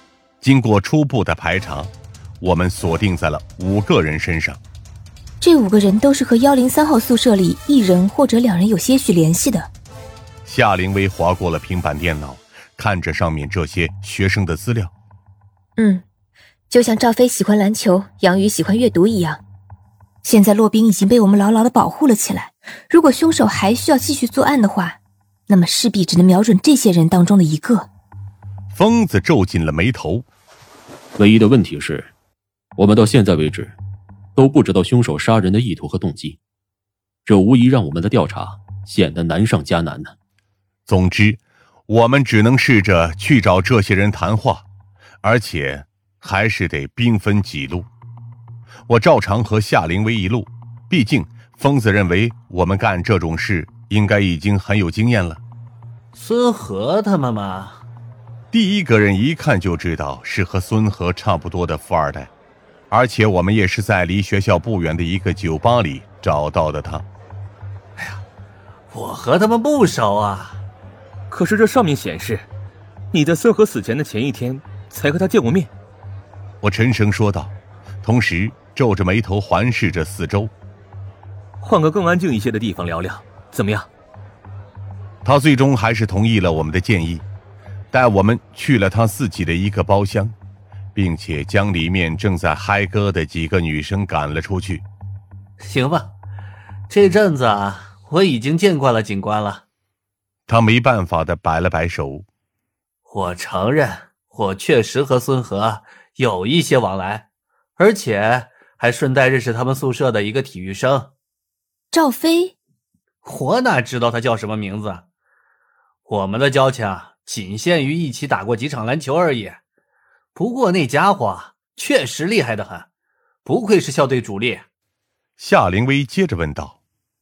经过初步的排查，我们锁定在了五个人身上。这五个人都是和幺零三号宿舍里一人或者两人有些许联系的。夏灵薇划过了平板电脑，看着上面这些学生的资料。嗯，就像赵飞喜欢篮球，杨宇喜欢阅读一样。现在洛冰已经被我们牢牢的保护了起来。如果凶手还需要继续作案的话，那么势必只能瞄准这些人当中的一个。疯子皱紧了眉头。唯一的问题是，我们到现在为止。都不知道凶手杀人的意图和动机，这无疑让我们的调查显得难上加难呢。总之，我们只能试着去找这些人谈话，而且还是得兵分几路。我照常和夏灵薇一路，毕竟疯子认为我们干这种事应该已经很有经验了。孙和他们吗？第一个人一看就知道是和孙和差不多的富二代。而且我们也是在离学校不远的一个酒吧里找到的他。哎呀我和他们不熟啊。可是这上面显示，你在孙河死前的前一天才和他见过面。我沉声说道，同时皱着眉头环视着四周。换个更安静一些的地方聊聊，怎么样？他最终还是同意了我们的建议，带我们去了他自己的一个包厢，并且将里面正在嗨歌的几个女生赶了出去。行吧，这阵子啊，我已经见惯了警官了。他没办法的摆了摆手。我承认，我确实和孙和有一些往来，而且还顺带认识他们宿舍的一个体育生，赵飞。我哪知道他叫什么名字？我们的交情仅限于一起打过几场篮球而已。不过那家伙确实厉害的很，不愧是校队主力。夏灵薇接着问道：“